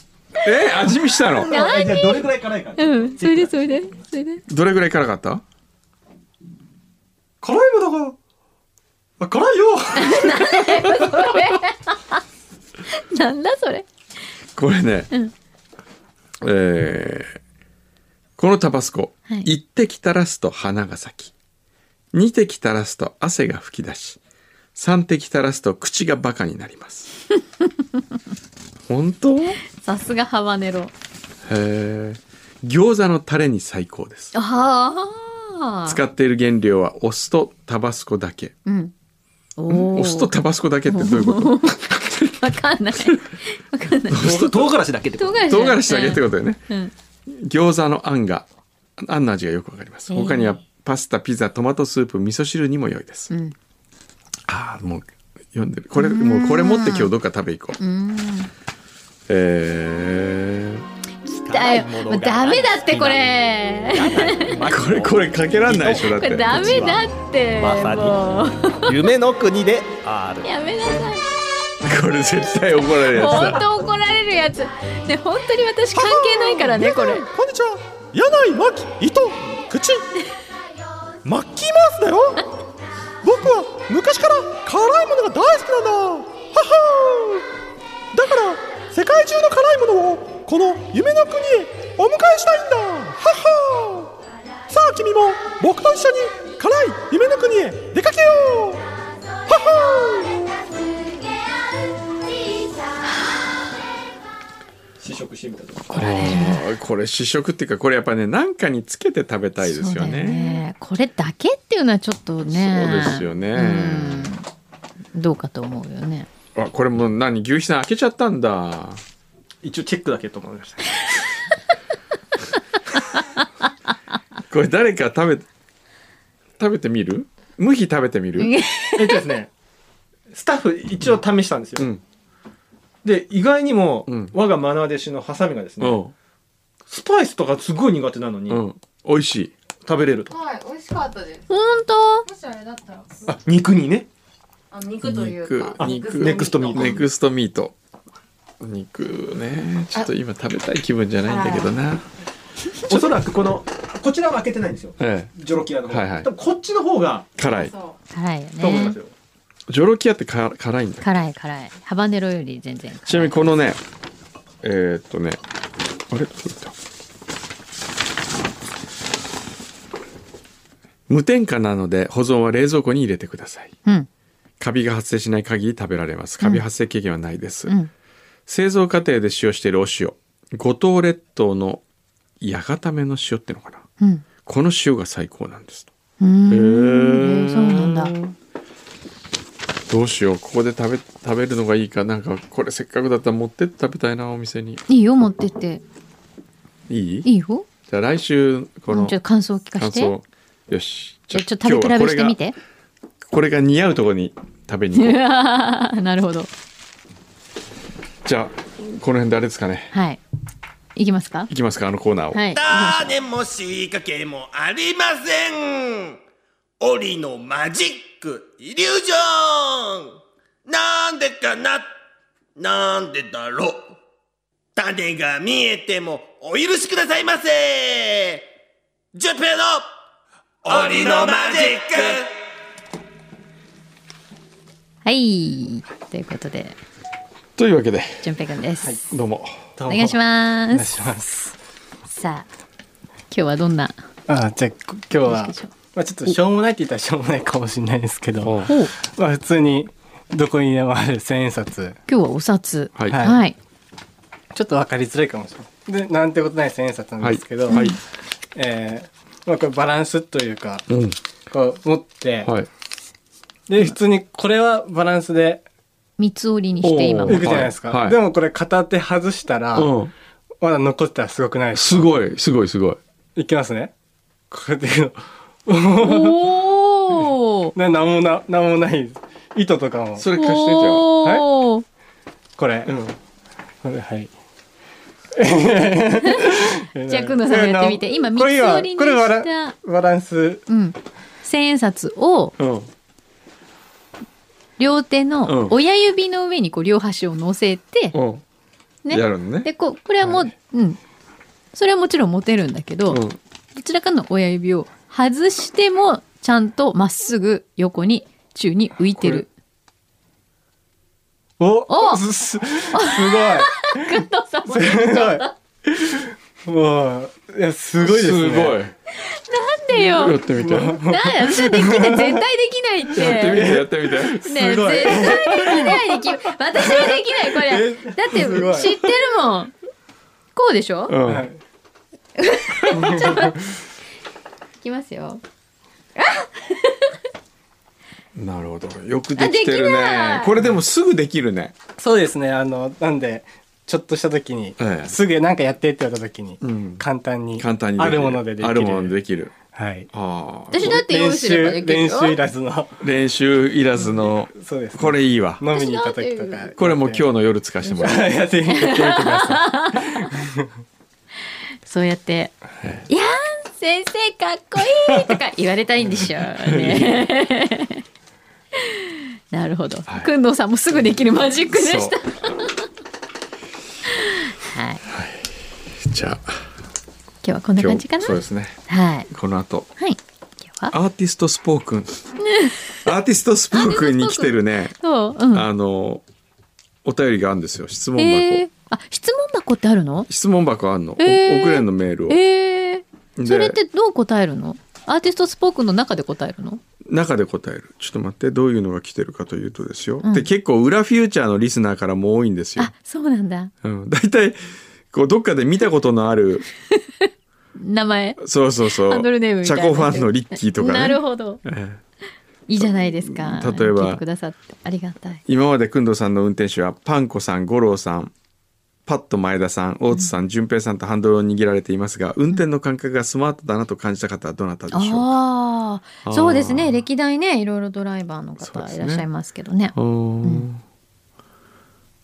え味見したのえじゃあどれくらい辛いか。うん。それでそれで。それで。どれぐらい辛かった辛いものがあ辛い よ。なんだそれ。これね、うんえーこのタバスコ、はい一滴垂らすと花が咲き二滴垂らすと汗が噴き出し三滴垂らすと口がバカになります 本当へさすがハバネロ。え餃子のタレに最高ですああ。使っている原料はお酢とタバスコだけ。うん。おーお酢とタバスコだけってどういうこと わかんない。わかんない。唐辛子だけって唐辛子。唐辛子だけってことだよね。と。うん。餃子のあんが、あんの味がよくわかります。へえ他にはパスタ、ピザ、トマトスープ、味噌汁にも良いです。うん。ああ、もう読んでる。これ、もうこれ持って今日どっか食べ行こう。うん。えだよ。もうダメだってこれ。ー、これ、これかけらんないでしょ、だっこれて。ダメだって。まさにもう。夢の国である。やめなさい。これ絶対怒られるやつ本だ。当怒られるやつ。ね、本当に私関係ないからね、これ。こんにちは。柳井真紀糸口。マッキーマウスだよ。僕は昔から辛いものが大好きなんだ。ははーだから世界中の辛いものをこの夢の国へお迎えしたいんだ。ははーさあ君も僕と一緒に辛い夢の国へ出かけよう。ははー試食してみたとあーこれ試食っていうか、これやっぱね、なんかにつけて食べたいですよそうだよね。ね。これだけっていうのはちょっとね。そうですよねうん。どうかと思うよね。あ、これもう何牛皮さん開けちゃったんだ。一応チェックだけと思いました。 これ誰か食べ食べてみる無比食べてみるえっとですね、スタッフ一応試したんですよ。うんで、意外にも、うん我がマナー弟子のハサミがですね、うんスパイスとかすごい苦手なのに、うん美味しい食べれると。はい、美味しかったです。本当。もしあれだったら、あ、肉にね。あ肉というか、あ肉ネクストミートネクストミート肉ねちょっと今食べたい気分じゃないんだけどなおそらくこの、こちらは開けてないんですよ。ええジョロキアの方。はいはい多分こっちの方が、辛いそ辛いよと思いまねす。よ。ジョロキアってか辛いんだよ辛い辛い。ハバネロより全然辛い。ちなみにこのねえーっとねあれどこ行った無添加なので保存は冷蔵庫に入れてくださいうん。カビが発生しない限り食べられますカビ発生経験はないです、うん。製造過程で使用しているお塩五島列島の八形目の塩ってのかなうん。この塩が最高なんですうーん。そうなんだ。どうしようここで食べ食べるのがいいかなんかこれせっかくだったら持ってって食べたいなお店にいいよ持ってっていいいいよじゃあ来週こうのんちょっと感想を聞かせ感て想よしじゃあちょっと食べ比べしてみてこれが似合うとこに食べに行こうわー なるほどうじゃあこの辺であれですかねはいいきますかいきますかあのコーナーを、はい種も仕掛けもありません檻のマジックイリュージョンなんでかななんでだろう種が見えてもお許しくださいませジュンペイの檻のマジックはいということでというわけで純平くんです、どうもおお願いしますお願いしますさあ今日はどんなあーじゃあこ今日はよいしょ、まあ、ちょっとしょうもないって言ったらしょうもないかもしれないですけおどう、お今まあ、普通にどこにでもある千円札日はお札はい、ははいい、ちょっと分かりづらいかもしれないでなんてことない千円札なんですけど、はいえーまあ、これバランスというかうんこう持って、はいで普通にこれはバランスで三つ折りにして今おいーくじゃないですか、はいでもこれ片手外したら、うんまだ残ってたらすごくないですすごいすごいすごいいきますねこれで おおななんもななんもない糸とかもそれ貸してじゃあおーこれ、これはいじゃあくんのさんもやってみて今三つ折りにこれはこれしバランたバランスうん千円札をうん両手のうん親指の上にこう両端を乗せて、うん、ねやるのねでこうこれはもう、うんそれはもちろん持てるんだけど、うんどちらかの親指を外してもちゃんとまっすぐ横に宙に浮いてるおおすすすご い すごいもういやすごいですすねごいなんでよやってみてやなんだよ私はできて絶対できないってってみてやってみてねえすごい絶対できないでき私はできないこれえだすごいって知ってるもんこうでしょうはんいいきますよなるほどよくできてあでるきなねいこれでもすぐできるねそうですねあのなんでちょっとした時に、ええすぐなんかやってって言われた時に、うん簡単に簡単にあるものでできるあるものでできるはいああ私だって用練意すれば習できる練よ習いらずの練習いらずのそうですね、これいいわ飲みに行った時とかこれもう 今日日の夜使わせてもらうやってみてくださそうやって「いやー先生かっこいい!」とか言われたいんでしょうね。 なるほど。はいくんどうさんもすぐできるマジックでしそた。うはい。今じゃあ日はこんな今感じ日かな。そうはでい。すねはい。この後今日はアーティストスポークンアーティストスポークンに来てるねそううん。あのお便りがあるんですよ質問箱、えー、あ質問箱ってあるの？質問箱あんの、えーお送れんのメールを、ええー。でそれってどう答えるの？アーティストスポークの中で答えるの？中で答えるちょっと待ってどういうのが来てるかというとですよ、うんで結構裏フューチャーのリスナーからも多いんですよあ、そうなんだ。うん、大体こうどっかで見たことのある名前。そうそうそうハンドルネームみチたいャな。コファンのリッキーとかねなるほど。ええいいじゃないですか。例えば聞いてくださってありがたい。今まで工藤さんの運転手はパンコさん五郎さんパッと前田さん大津さん淳平さんとハンドルを握られていますが運転の感覚がスマートだなと感じた方はどなたでしょうああーあ、そうですね。歴代ね、いろいろドライバーのそうで方すいねらっしゃいますけどね。おーうん